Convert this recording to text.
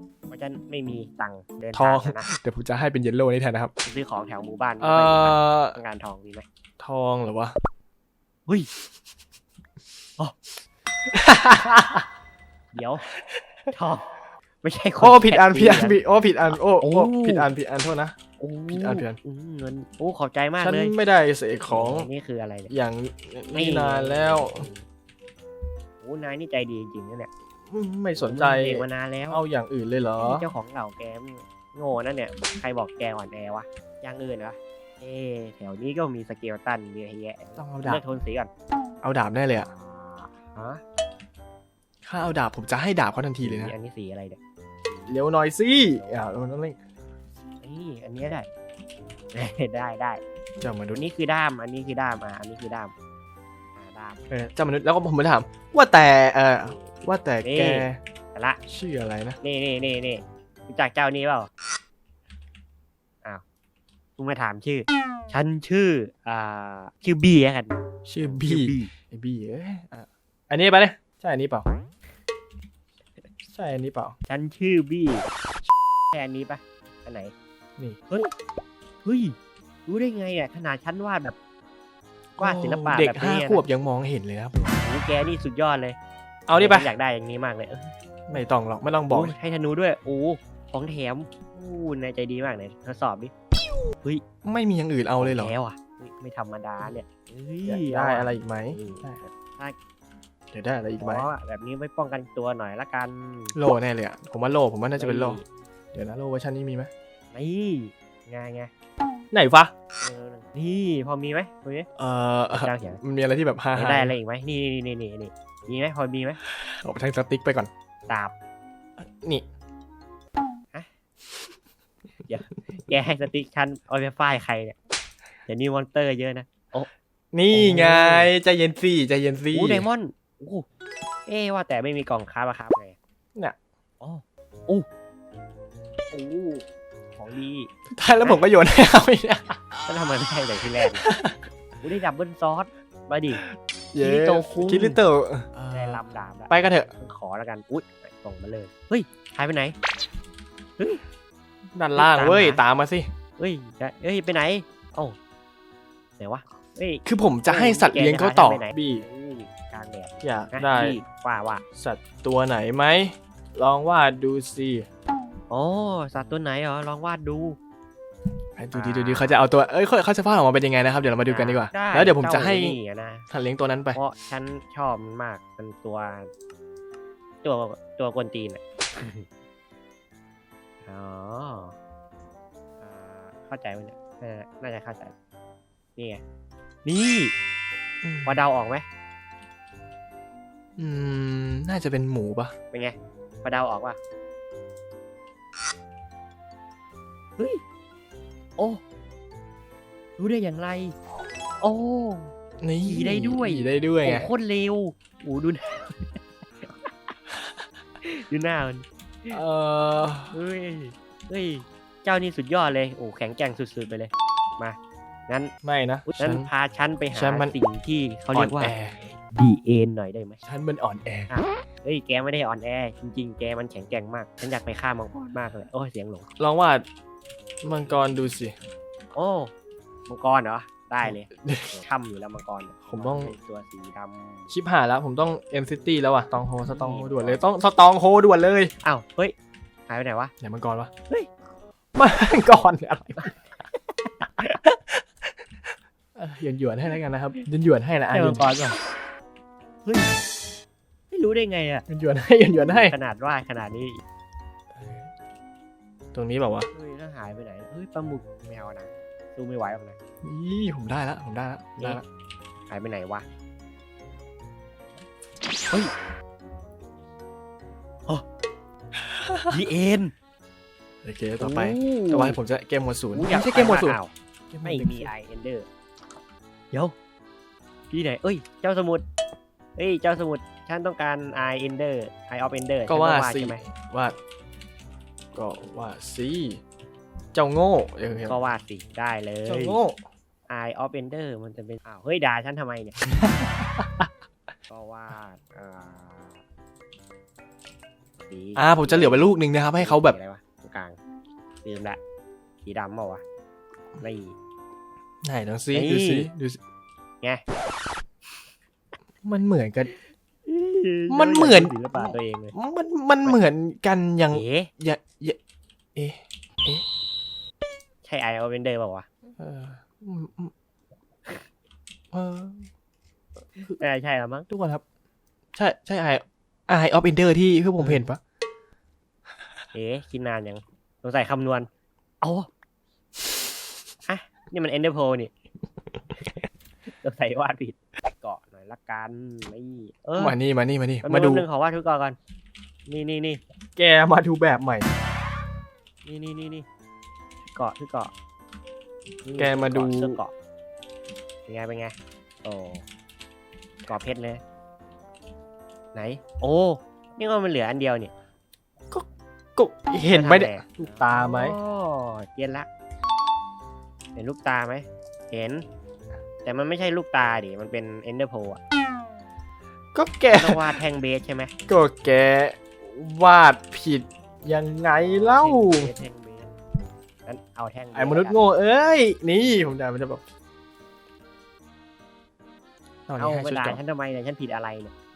เพราะฉันไม่มีตังค์เดินทองทางนะเดี๋ยวผมจะให้เป็นเยลโล่นี่แทนนะครับไปซื้อของแถวหมู่บ้านเอ่อต้องการทองมีไหมทองเหรอวะเฮ้ยอ๋อเดี๋ยวทอง ไม่ใช่คนโอ้ผิดอันผิดอันแค่ผิดโอ้ผิดอันโอ้โอ้โอ้ผิดอันผิดอันโทษนะโอ้ผิดอันผิดอันอืมเงินโอ้ขอบใจมากฉันเลยไม่ได้เสกของนี่คืออะไรเนี่ยอย่างนี้นานแล้วโอ้นายนี่ใจดีจริงๆนะเนี่ยอืมไม่สนใจเด็กมานานแล้วเอาอย่างอื่นเลยเหรอเจ้าของเก่าแกมงโง่นั่นเนี่ยใครบอกแกอ่อนแอวะอย่างอื่นวะเอ๊ะแถวนี้ก็มีสเกลตันเยอะแยะต้องเอาดาเลืบอกโทนสีก่อนเอาดาบแน่เลยอะฮะถ้าเอาดาบผมจะให้ดาบเขาทันทีเลยนะอันนี้สีอะไรเนี่ย เร็วหน่อยสิอย่าเราต้องเล่นนี่อันเนี้ยได้ ได้ได้เจ้ามนุษอันย์นี้คือด้าม อันนี้คือด้ามอะอันนี้คือด้ามอ่าด้าม เออเจ้ามนุษย์แล้วก็ผมมาถาม ว่าแต่เออว่าแต่แกนี่แต่ละชื่ออะไรนะนี่นี่นี่นี่รู้จักเจ้านี้เปล่าอ้าวมึงมาถามชื่อ ฉันชื่อ อ่า ชื่อบีแล้วกันชื่อบีชื่อบีไอ้บีเอ้ยอะอันนี้ไปะเนี่ยใช่อันนี้เปล่า ใช่อันนี้เปล่า ฉันชื่อบี้แค่อันนี้ปะอันไหน นี่ เฮ้ย เฮ้ย รู้ได้ไงอะขนาดฉันวาดแบบวาดศิลปะเด็กแบบห้านี้ขวบยังมองเห็นเลยนะครับ โอ้แกนี่สุดยอดเลยเอานี่ไปอยากได้อย่างนี้มากเลยเออไม่ต้องหรอกไม่ต้องบอกโให้ธนูด้วย โอ้ ของแถมอู้นายใจดีมากเลยทดสอบดิไม่มีอย่างอื่นเอาเลยเหรอ แล้วอะ ไม่ไม่ธรรมดาเนี่ยเฮ้ยอยากได้เาอะไรอีกไหมนี่ได้ถ้า เดี๋ยวได้อะไรอีกไหมขอแบบนี้ไว้ป้องกันตัวหน่อยละกัน โลแน่เลยอะ ผมว่าโลผมว่าน่าจะเป็นโลเดี๋ยวนะโลเวอร์ชันนี้มีไหมนี่ไงไงไหนฟะเออนี่พอมีไหมพอมีไหมเอ่อเจ้าเขียนมันมีอะไรที่แบบฮาอยากฮาได้อะไรอีกไหมนี่นี่นี่นี่นี่มีไหมพอมีไหมเอาไปทางสติ๊กไปก่อนดาบนี่แกให้สติ๊กชันเอาไปฝ้ายใครเนี่ยเดี๋ยวนี้มอนเตอร์เยอะนะนี่ไงใจเย็นสิใจเย็นสิโอ้ไดมอนด์โอ้เอ๊ะว่าแต่ไม่มีกล่องค้ามาครับไงเนี่ยอ๋อโอ้โอ้ของดีท้ายแล้วผมก็โยนให้เขาอีกนะก็ทำมันได้เลยที่แรกเลยโอ้ได้ดับเบิลซอสมาดิเย้คิริโตคุงคิริโตะได้ลำดาบแล้วไปกันเถอะขอแล้วกันอุ๊ยส่งมาเลยเฮ้ยหายไปไหนด้านล่างเว้ยตามหาตามมาสิเฮ้ยจะเฮ้ยไปไหนเอ้าไหนวะเฮ้ยคือผมจะให้สัตว์เลี้ยงเขาต่อแกจะหายไปไหนบี้อุ้ยกลางแดดอยากนะได้พี่ว่าว่าสัตว์ตัวไหนไหม ลองวาดดูสิโอ้สัตว์ตัวไหนเหรอลองวาดดูไอ้ดูดีดูดีเขาจะเอาตัว เอ้ยเขาเขาจะวาดออกมาเป็นยังไงนะครับ เดี๋ยวเรามาดูกันดีกว่า ไแล้วเดี๋ยวผมจะให้เจ้านี่อะนะสัตว์เลี้ยงตัวนั้นไป เพราะฉันชอบมันมากมันตัว ตัวตัวกวนตีนอะ อ๋ออ่าเข้าใจไหมเนี่ยเออน่าจะเข้าใจ นี่ไงนี่พอเดาออกไหม อืม น่าจะเป็นหมูปะเป็นไงพอเดาออกป่ะเฮ้ยโอ้รู้ได้อย่างไร โอ้ นี่ขี่ได้ด้วย ขี่ได้ด้วยไงโอ้โคตรเร็วโอ้ดูหน้า ดูหน้ามันเออเฮ้ยเฮ้ย เจ้านี่สุดยอดเลย โอ้แข็งแกร่งสุดๆไปเลย มา งั้น ไม่นะงั้ฉันนพาฉันไปหาฉันมันสิ่งที่เขาเรียกว่า อ่อนแอ ดีเอ็นหน่อยได้ไหมฉันมันอ่อนแอ เฮ้ยแกไม่ได้อ่อนแอ จริงๆ แกมันแข็งแกร่งมาก ฉันอยากไปฆ่ามังกรมากเลย โอ้ยเสียงหลง ลองวาดมังกรดูสิ โอ้มังกรเหรอ ได้เลยช่ำอยู่แล้วมังกรเนี่ยผมต้อง เป็นตัวสีดำชิปหายแล้วผมต้องเอ็มซิตี้แล้วอะตองโฮสตองโฮด่วนเลยต้องสตองโฮด่วนเลยอ้าวเฮ้ยหายไปไหนวะ ไหนมังกรวะเฮ้ย มังกรอะไรวะเอ่อหยวนหยวนๆให้แล้วกันนะครับหยวนหยวนๆให้ละอะใช่หยมัวนงกรป่ะ เฮ้ย ไม่รู้ได้ไงอะหยวนๆให้หยวนหยวนๆให้ขนาดว่าขนาดนี้ตรงนี้แบบว่าวะเฮ้ยแล้วหายไปไหนเฮ้ยปลาหมึกแมวนะดูไม่ไหวหรอกนะนี่ผมได้ละผมได้ละได้ละหายไปไหนวะเฮ้ยโอ้ดีเอ็นโอเคต่อไปต่อไปผมจะเกมโหมดศูนย์อยากไม่ใช่เกมโหมดศูนย์อ้าวเกโหไม่ศูนย์มีไอเอนเดอร์เดี๋ยวที่ไหนเอ้ย เจ้าสมุด เอ้ยเจ้าสมุดฉันต้องการไอเอนเดอร์ไอออฟเอนเดอร์ก็ว่าสิใช่ไหมวาดก็ว่าสิเจ้าโง่เดี๋ยวเดี๋ยวก็ว่าสิได้เลเจ้ายโง่ Eye of Ender มันจะเป็นอ้าวเฮ้ยด่าฉันทำไมเนี่ยก็วาดอ่าสีอ่าผมจะเหลือไปลูกหนึ่งนะครับ ให้เขาแบบสีอะไรวะตรงกลางลืมละสีดำเปล่าวะไม่ไหนลองซินี่ดูซิดูซิไง มันเหมือนกัน มันเหมือน ศิลปะตัวเองเลยมันมันเหมือนกันอย่างเอ๊ะอย่าอย่าเอ๊ะใช่ Eye of Ender เปล่าวะเอออืมอืมเออไม่น่าใช่แล้วมั้งทุกคนครับ ใช่ใช่ไอ Eye of Ender ที่พวกผมเห็นปะเอ๊ะคิดนานยังสงสัยคำนวณ เอาอะนี่มันเอนเดอร์โพนี่ สงสัยวาดผิดเกาะหน่อยละกันนี่เออมานี่มานี่มานี่แป๊บมาดูนึงขอวาดทุกเกาะก่อนนี่นี่นี่แกมาดูแบบใหม่ นี่นี่นี่นี่เกาะที่เกาะนี่แกมาดูเกาะเสื้อเกาะเป็นไงเป็นไงโอ้เกาะเพชรเลย ไหน โอ้นี่ก็มันเหลืออันเดียวนี่ก็เห็นไหมเนี่ยจะทำอะรลูกตาไหมโอ้เย็นละ เห็นลูกตาไหม เห็น แต่มันไม่ใช่ลูกตาดิ มันเป็นเอนเดอร์โพอะก็แกต้องวาดแท่งเบสใช่ไหมก็แกวาดผิดยังไงเล่าแท่งเบสงั้นเอาแท่งเบสไอ้มนุษย์โง่เอ้ย นี่ผมจะมันจะแบบตอนเอานี้ให้เวชุดลาก่อนฉันทำไมเนี่ยฉันผิดอะไรเนี่ย